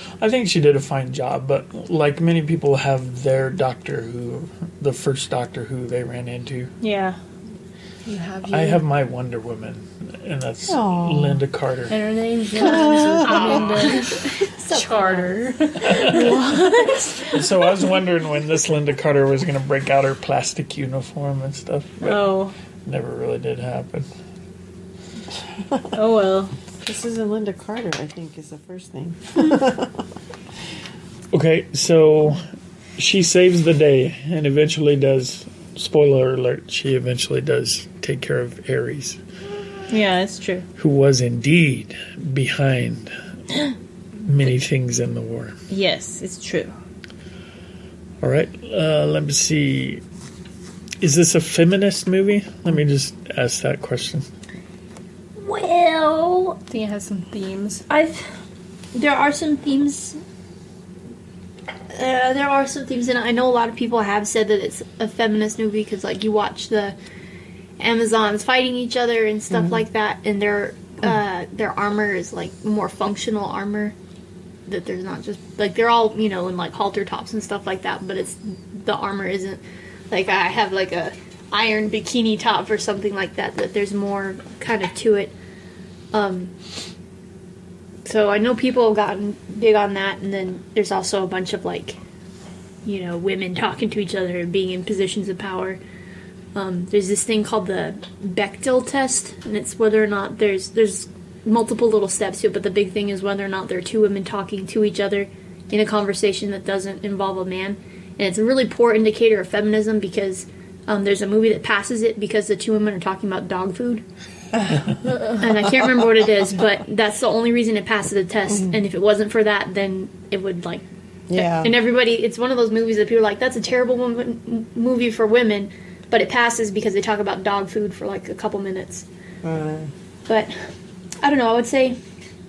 I think she did a fine job, but like many people have their Doctor Who, the first Doctor Who they ran into. Yeah. You have I you. have my Wonder Woman, and that's Aw. Linda Carter. And her name's Linda Charter. so I was wondering when this Linda Carter was going to break out her plastic uniform and stuff, but Oh. never really did happen. Oh well. This is a Linda Carter, I think, is the first thing. Okay, so she saves the day and eventually does. Spoiler alert: She eventually does take care of Ares, Yeah, it's true. who was indeed behind many things in the war. Yes, it's true. All right, uh, let me see. Is this a feminist movie? Let me just ask that question. Well, I think it has some themes. I've there are some themes. Uh, there are some themes, and I know a lot of people have said that it's a feminist movie because, like, you watch the Amazons fighting each other and stuff like that, and their uh, their armor is like more functional armor. That there's not just like they're all you know in like halter tops and stuff like that, but it's the armor isn't like I have like a iron bikini top or something like that. That there's more kind of to it. Um, so I know people have gotten big on that, and then there's also a bunch of like, you know, women talking to each other and being in positions of power. Um, there's this thing called the Bechdel test, and it's whether or not there's there's multiple little steps to it, but the big thing is whether or not there are two women talking to each other in a conversation that doesn't involve a man, and it's a really poor indicator of feminism because Um, there's a movie that passes it because the two women are talking about dog food. and I can't remember what it is, but that's the only reason it passes the test. And if it wasn't for that, then it would like. Yeah. And everybody, it's one of those movies that people are like, "That's a terrible woman, m- movie for women," but it passes because they talk about dog food for like a couple minutes. But I don't know. I would say,